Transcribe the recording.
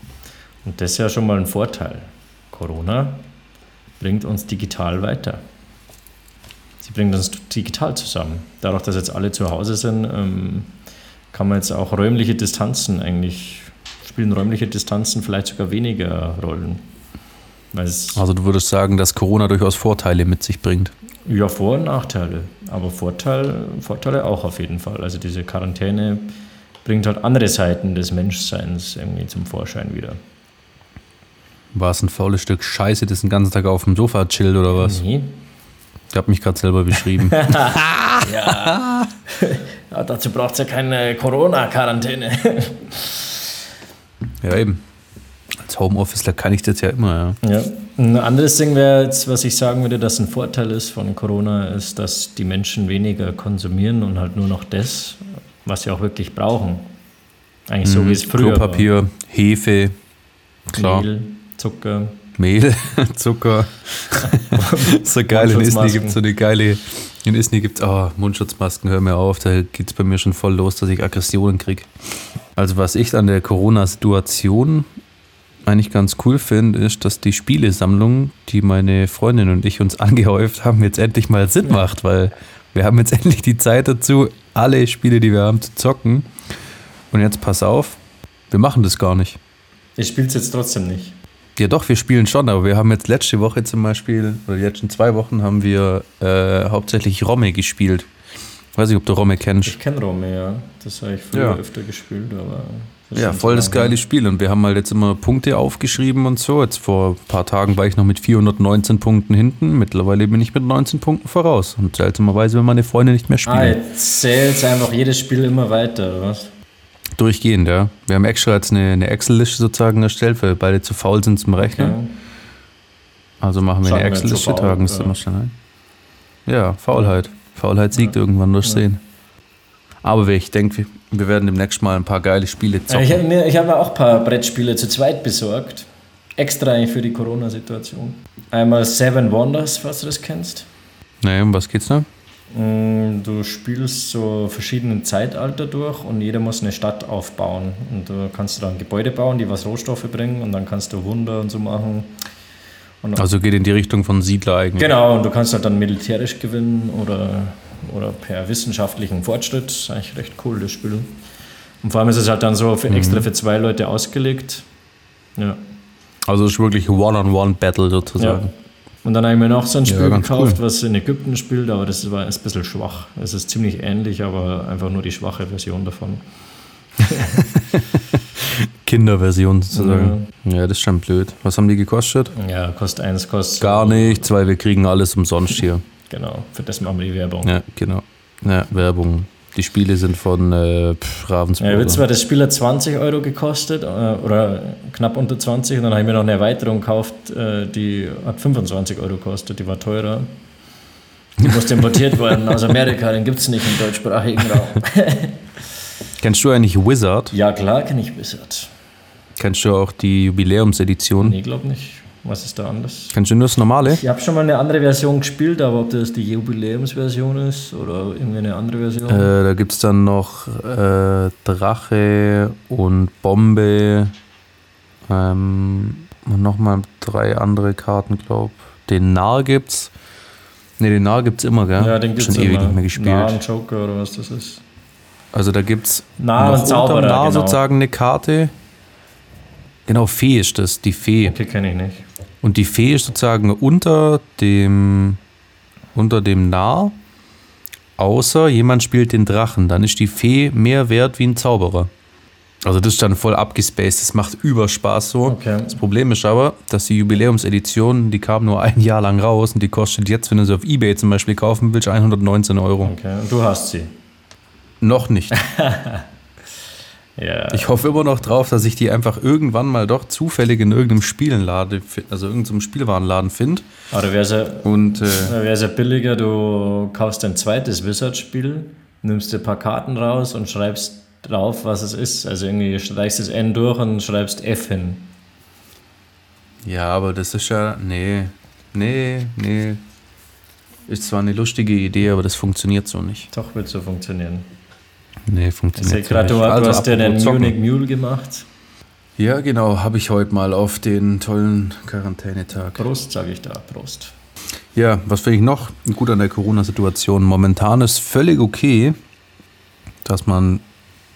Und das ist ja schon mal ein Vorteil. Corona bringt uns digital weiter. Sie bringt uns digital zusammen. Dadurch, dass jetzt alle zu Hause sind, ähm, kann man jetzt auch räumliche Distanzen eigentlich, spielen räumliche Distanzen vielleicht sogar weniger Rollen. Weil es Also, du würdest sagen, dass Corona durchaus Vorteile mit sich bringt. ja Vor- und Nachteile, aber Vorteil, Vorteile auch auf jeden Fall. Also diese Quarantäne bringt halt andere Seiten des Menschseins irgendwie zum Vorschein wieder. War es ein faules Stück Scheiße, das den ganzen Tag auf dem Sofa chillt oder was? Nee. Ich habe mich gerade selber beschrieben. Ja, dazu braucht es ja keine Corona-Quarantäne. ja, eben. Als Homeofficer kann ich das ja immer, ja. Ja. Ein anderes Ding wäre jetzt, was ich sagen würde, dass ein Vorteil ist von Corona, ist, dass die Menschen weniger konsumieren und halt nur noch das, was sie auch wirklich brauchen. Eigentlich so wie es früher Mhm. Klopapier, Hefe, klar, war. Mehl, Zucker. Mehl, Zucker. so geil, in Isny Mundschutzmasken. gibt es so eine geile, in Isny gibt es, oh, Mundschutzmasken, hör mir auf, da geht es bei mir schon voll los, dass ich Aggressionen kriege. Also was ich an der Corona-Situation eigentlich ganz cool finde, ist, dass die Spielesammlung, die meine Freundin und ich uns angehäuft haben, jetzt endlich mal Sinn macht, weil wir haben jetzt endlich die Zeit dazu, alle Spiele, die wir haben, zu zocken. Und jetzt pass auf, wir machen das gar nicht. Ihr spielt es jetzt trotzdem nicht. Ja doch, wir spielen schon, aber wir haben jetzt letzte Woche zum Beispiel, oder die letzten zwei Wochen haben wir äh, hauptsächlich Romme gespielt. Ich weiß nicht, ob du Romme kennst. Ich kenne Rome, ja. Das habe ich früher Ja. öfter gespielt, aber. das ist Ja, schon voll so das lange geile Spiel. Und wir haben halt jetzt immer Punkte aufgeschrieben und so. Jetzt vor ein paar Tagen war ich noch mit 419 Punkten hinten. Mittlerweile bin ich mit 19 Punkten voraus. Und seltsamerweise, wenn meine Freunde nicht mehr her. Ah, spielen. jetzt zählt einfach jedes Spiel immer weiter, oder was? Durchgehend, ja. Wir haben extra jetzt eine, eine Excel-Liste sozusagen erstellt, weil wir beide zu faul sind zum Rechnen. Ja. Also machen wir Schauen eine wir jetzt, Excel-Liste, ob er- tragen es ja. immer schnell ein. Ja, Faulheit. Faulheit siegt irgendwann, wirst sehen. Aber ich denke, wir- wir werden demnächst mal ein paar geile Spiele Ja, Äh, ich zocken. habe mir, ich hab mir auch ein paar Brettspiele zu zweit besorgt. Extra eigentlich für die Corona-Situation. Einmal Seven Wonders, falls du das kennst. Naja, um was geht's da? Mm, Du spielst so verschiedene Zeitalter durch und jeder muss eine Stadt aufbauen. Und da kannst du dann Gebäude bauen, die was Rohstoffe bringen und dann kannst du Wunder und so machen. Also geht in die Richtung von Siedler eigentlich. Genau, und du kannst halt dann militärisch gewinnen oder, oder per wissenschaftlichen Fortschritt. Das ist eigentlich recht cool, das Spiel. Und vor allem ist es halt dann so für extra für zwei Leute ausgelegt. Ja. Genau. Also es ist wirklich One-on-One-Battle sozusagen. Ja. Und dann habe ich mir noch so ein Spiel ganz gekauft, was in Ägypten spielt, aber das war ist ein bisschen schwach. Es ist ziemlich ähnlich, aber einfach nur die schwache Version davon. Kinderversion sozusagen. Mhm. Ja. das ist schon blöd. Was haben die gekostet? Ja, kostet eins, kostet. Gar nichts, weil wir kriegen alles umsonst hier. Genau, für das machen wir die Werbung. Ja. Ja, genau. Ja, Werbung. Die Spiele sind von äh, pff, Ravensburger. der Witz war, das Spiel hat 20 Euro gekostet äh, oder knapp unter 20 und dann habe ich mir noch eine Erweiterung gekauft, äh, die hat 25 Euro gekostet, die war teurer. Die musste importiert werden aus Amerika, den gibt es nicht im deutschsprachigen Raum. Kennst du eigentlich Wizard? Ja klar, kenne ich Wizard. Kennst du auch die Jubiläumsedition? Nee, glaube nicht. Was ist da anders? Kennst du nur das normale? Ich habe schon mal eine andere Version gespielt, aber ob das die Jubiläumsversion ist oder irgendwie eine andere Version. Äh, da gibt es dann noch äh, Drache und Bombe ähm, und nochmal drei andere Karten, glaub. Den Nar gibt's. Ne, den Nar gibt's immer, gell? ja, den gibt's Schon ewig immer. nicht mehr gespielt. Nah, ein Joker oder was das ist. Also da gibt's Nah noch und Zauberer, unterm Nar genau. sozusagen eine Karte. Genau, Fee ist das, die Fee. Okay, kenne ich nicht. Und die Fee ist sozusagen unter dem, unter dem Narr, außer jemand spielt den Drachen. Dann ist die Fee mehr wert wie ein Zauberer. Also das ist dann voll abgespaced, das macht über Spaß so. Okay. Das Problem ist aber, dass die Jubiläumsedition, die kam nur ein Jahr lang raus und die kostet jetzt, wenn du sie auf Ebay zum Beispiel kaufen willst, 119 Euro. Okay, und du hast sie. Noch nicht. Ja. Ich hoffe immer noch drauf, dass ich die einfach irgendwann mal doch zufällig in irgendeinem Spielenladen, fi- also irgendeinem Spielwarenladen finde. Aber wäre es ja, Und äh, wäre es ja billiger, du kaufst ein zweites Wizard-Spiel, nimmst dir ein paar Karten raus und schreibst drauf, was es ist. Also irgendwie streichst das N durch und schreibst F hin. ja, aber das ist ja. Nee. Nee, nee. Ist zwar eine lustige Idee, aber das funktioniert so nicht. Doch, wird so funktionieren. Nee, Ich sehe funktioniert Also gerade, du, du hast dir den apropos zocken. Munich Mule gemacht. Ja, genau, habe ich heute mal auf den tollen Quarantänetag. Prost, sage ich da. Prost. Ja, was finde ich noch gut an der Corona-Situation? Momentan ist völlig okay, dass man